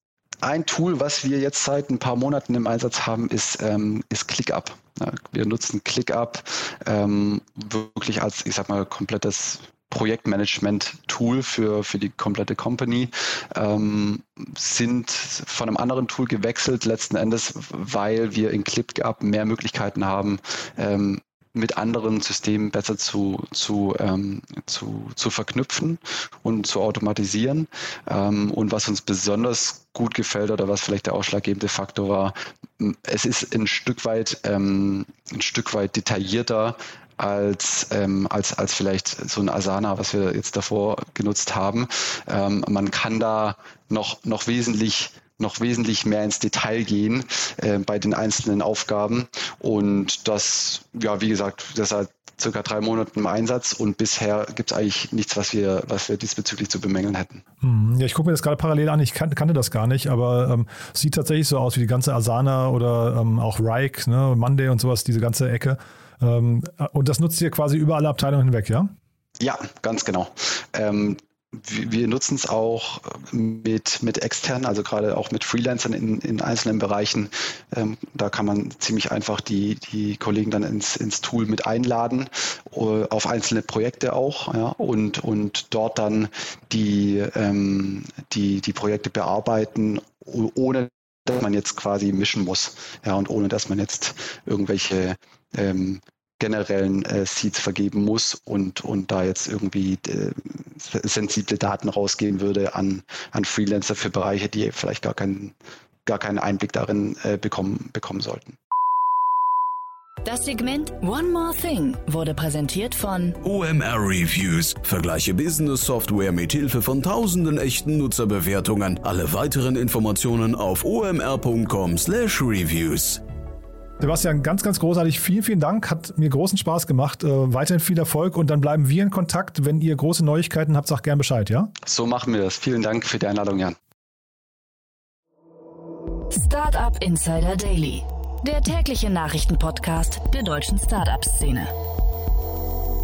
ein Tool, was wir jetzt seit ein paar Monaten im Einsatz haben, ist, ähm, ist ClickUp. Wir nutzen ClickUp ähm, wirklich als, ich sag mal, komplettes Projektmanagement-Tool für, für die komplette Company, ähm, sind von einem anderen Tool gewechselt, letzten Endes, weil wir in ClickUp mehr Möglichkeiten haben, ähm, mit anderen Systemen besser zu, zu, ähm, zu, zu verknüpfen und zu automatisieren. Ähm, und was uns besonders gut gefällt oder was vielleicht der ausschlaggebende Faktor war, es ist ein Stück weit, ähm, ein Stück weit detaillierter als, ähm, als, als vielleicht so ein Asana, was wir jetzt davor genutzt haben. Ähm, man kann da noch, noch wesentlich noch wesentlich mehr ins Detail gehen äh, bei den einzelnen Aufgaben. Und das, ja, wie gesagt, seit circa drei Monaten im Einsatz und bisher gibt es eigentlich nichts, was wir, was wir diesbezüglich zu bemängeln hätten. Hm, ja, ich gucke mir das gerade parallel an, ich kan kannte das gar nicht, aber ähm, sieht tatsächlich so aus wie die ganze Asana oder ähm, auch Rike, ne, Monday und sowas, diese ganze Ecke. Ähm, und das nutzt ihr quasi über alle Abteilungen hinweg, ja? Ja, ganz genau. Ähm, wir nutzen es auch mit, mit externen, also gerade auch mit Freelancern in, in einzelnen Bereichen. Ähm, da kann man ziemlich einfach die, die Kollegen dann ins, ins Tool mit einladen, uh, auf einzelne Projekte auch, ja, und, und dort dann die, ähm, die, die Projekte bearbeiten, ohne dass man jetzt quasi mischen muss, ja, und ohne dass man jetzt irgendwelche ähm, generellen äh, Seeds vergeben muss und, und da jetzt irgendwie äh, sensible Daten rausgehen würde an, an Freelancer für Bereiche, die vielleicht gar keinen, gar keinen Einblick darin äh, bekommen, bekommen sollten. Das Segment One More Thing wurde präsentiert von OMR Reviews. Vergleiche Business Software mit Hilfe von tausenden echten Nutzerbewertungen. Alle weiteren Informationen auf omr.com/reviews. Sebastian, ganz, ganz großartig. Vielen, vielen Dank. Hat mir großen Spaß gemacht. Äh, weiterhin viel Erfolg und dann bleiben wir in Kontakt. Wenn ihr große Neuigkeiten habt, sagt gern Bescheid, ja? So machen wir das. Vielen Dank für die Einladung, Jan. Startup Insider Daily, der tägliche Nachrichtenpodcast der deutschen Startup-Szene.